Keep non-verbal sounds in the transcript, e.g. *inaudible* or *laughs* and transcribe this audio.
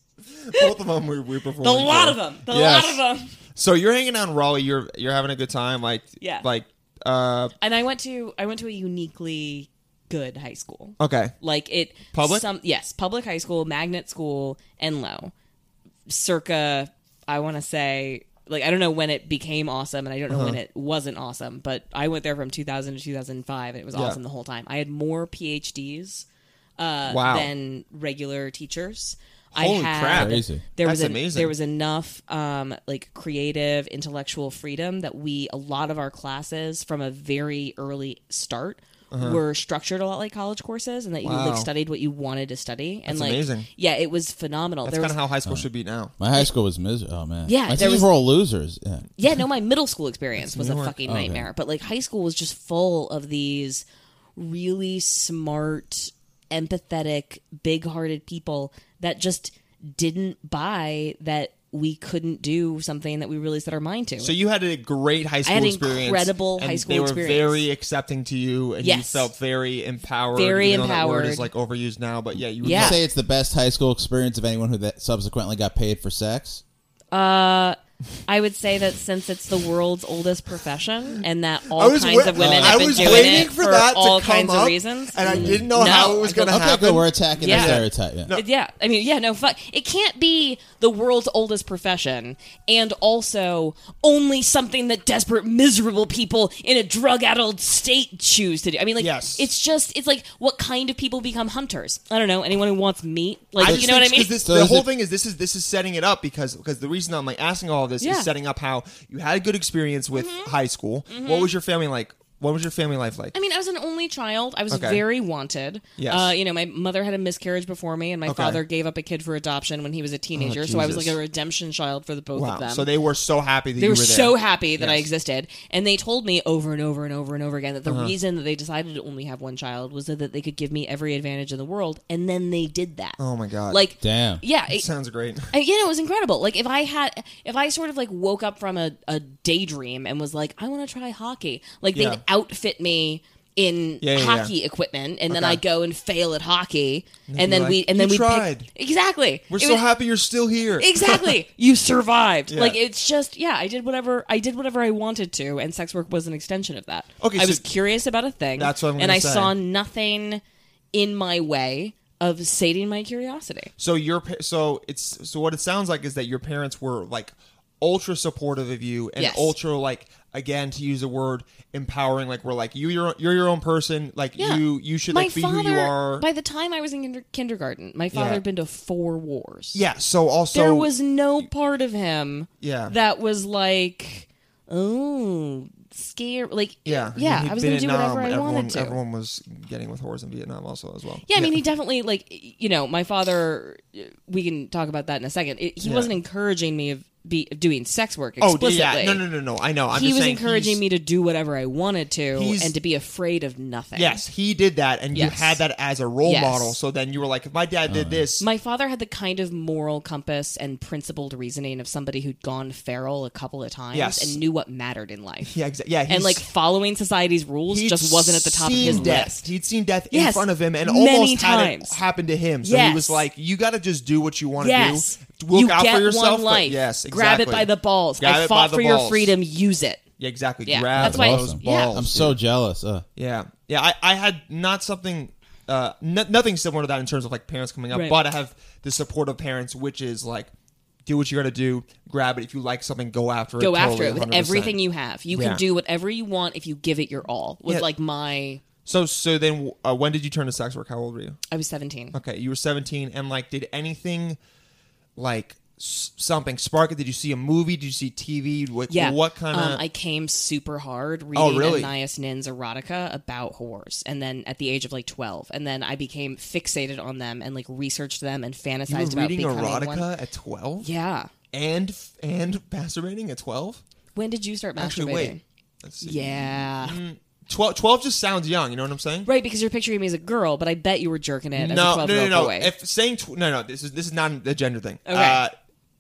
Both of them we, we performed. A lot for. of them. A Yes. lot of them. So you're hanging out in Raleigh. You're you're having a good time. Like Yeah. Like uh And I went to I went to a uniquely good high school. okay. Like it Public? Some yes, public high school, magnet school, and low. Circa, I want to say like I don't know when it became awesome, and I don't know Uh-huh. when it wasn't awesome. But I went there from 2000 to 2005, and it was awesome the whole time. I had more PhDs uh, Wow. than regular teachers. Holy I had, crap. Crazy. There That's was an- amazing. There was enough um, like creative intellectual freedom that we a lot of our classes from a very early start were structured a lot like college courses, and that you Uh-huh. Wow. like studied what you wanted to study. And That's like, amazing. yeah, it was phenomenal. That's there kind was of how high school should be now. My high school was miserable. Oh man. Yeah, My there teachers was- were all losers. Yeah. yeah, no, my middle school experience was a York. Oh, fucking nightmare. But like high school was just full of these really smart, empathetic, big hearted people that just didn't buy that we couldn't do something that we really set our mind to. So you had a great high school had experience. incredible and high school they were experience. very accepting to you, and you Yes. felt very empowered. Very even though That word empowered. is like overused now, but yeah, you were You Yeah. say it's the best high school experience of anyone who that subsequently got paid for sex. I would say that since it's the world's oldest profession and that I all was kinds wait- of women I have been was doing waiting it for that to all come kinds up, of reasons, and I didn't know No, how it was I don't- gonna Okay, happen. good. We're attacking Yeah. the stereotype. Yeah. It- yeah, I mean, yeah, no, fuck. It can't be the world's oldest profession and also only something that desperate, miserable people in a drug-addled state choose to do. I mean, like, Yes. it's just, it's like, what kind of people become hunters? I don't know. Anyone who wants meat, like, I you just know what I think- mean? 'cause This, So the is whole it- thing is this is this is setting it up because because the reason I'm like asking all this Yeah. Mm-hmm. is setting up how you had a good experience with high school. What was your family like? What was your family life like? I mean, I was an only child. I was Okay. very wanted. Yes. Uh, you know, my mother had a miscarriage before me, and my father gave up a kid for adoption when he was a teenager. so I was like Oh, Jesus. a redemption child for the both of wow. them. So they were so happy that They you were were, so there. happy that I Yes. existed. And they told me over and over and over and over again that the Uh-huh. reason that they decided to only have one child was so that they could give me every advantage in the world. And then they did that. Oh my god. Like, Damn. yeah. That It, sounds great. and, you know, it was incredible. Like if I had, if I sort of like woke up from a, a daydream and was like, I want to try hockey. Like they'd Yeah. outfit me in Yeah, yeah, hockey equipment, and then Okay. I'd go and fail at hockey, and, you'd be then like, we and "You then we tried." exactly. We're It so was- happy *laughs* you're still here. Exactly. you survived. Yeah. Like it's just yeah, I did whatever I did whatever I wanted to and sex work was an extension of that. Okay, I so- was curious about a thing. That's what I'm And gonna I say. saw nothing in my way of sating my curiosity. So your pa- so it's so what it sounds like is that your parents were like ultra supportive of you and Yes. ultra like again to use a word empowering like we're like you you're, you're your own person like Yeah. you you should my like be father, who you are By the time I was in kinder- kindergarten, my father Yeah. had been to four wars. yeah so also there was no part of him Yeah. that was like, oh, scared. Like, yeah yeah, mean, he'd I was been going to do Nam, whatever I everyone, wanted to. everyone was getting with whores in Vietnam also as well Yeah, I mean, he definitely like you know, my father. We can talk about that in a second. It, he Yeah. wasn't encouraging me of be of doing sex work oh explicitly. yeah no no no no I know I'm he just was saying encouraging he's- me to do whatever I wanted to he's- and to be afraid of nothing. yes he did that and you Yes. had that as a role Yes. model so then you were like if my dad did this My father had the kind of moral compass and principled reasoning of somebody who'd gone feral a couple of times Yes. and knew what mattered in life. yeah exactly yeah And he's- like following society's rules He'd just wasn't at the top of his seen death. list. He'd seen death in Yes, front of him and many almost had it times. happen to him. So he Yes. was like, "You got to just do what you want to Yes. do. Look you out get for yourself." one but- life. yes, exactly. Grab it by the balls. Grab I it by fought the for your balls. freedom. Use it. Yeah, exactly. Yeah, Grab that's why- those yeah. balls. I'm so jealous. Uh, yeah, yeah. I, I had not something, uh, n- nothing similar to that in terms of like parents coming up, Right. but I have the support of parents, which is like, do what you got to do. Grab it. If you like something, go after it. Go after totally, it with 100%. everything you have. You Yeah. can do whatever you want if you give it your all. Was Yeah. like my So so then, uh, when did you turn to sex work? How old were you? I was 17. Okay, you were 17, and like, did anything, like s- something spark it? Did you see a movie? Did you see TV? What, Yeah. What kind of? Um, I came super hard reading Oh, really? Ananias Nin's erotica about whores, and then at the age of like 12, and then I became fixated on them and like researched them and fantasized you were about reading becoming erotica one. at 12, Yeah. and f- and masturbating at 12. When did you start masturbating? Actually, wait. Mm-hmm. Let's see. Yeah. 12, 12 just sounds young. You know what I'm saying? Right, because you're picturing me as a girl, but I bet you were jerking it as a No, no, 12 year no, old no. boy. If saying tw- no, no, this is this is not a gender thing. Okay. Uh,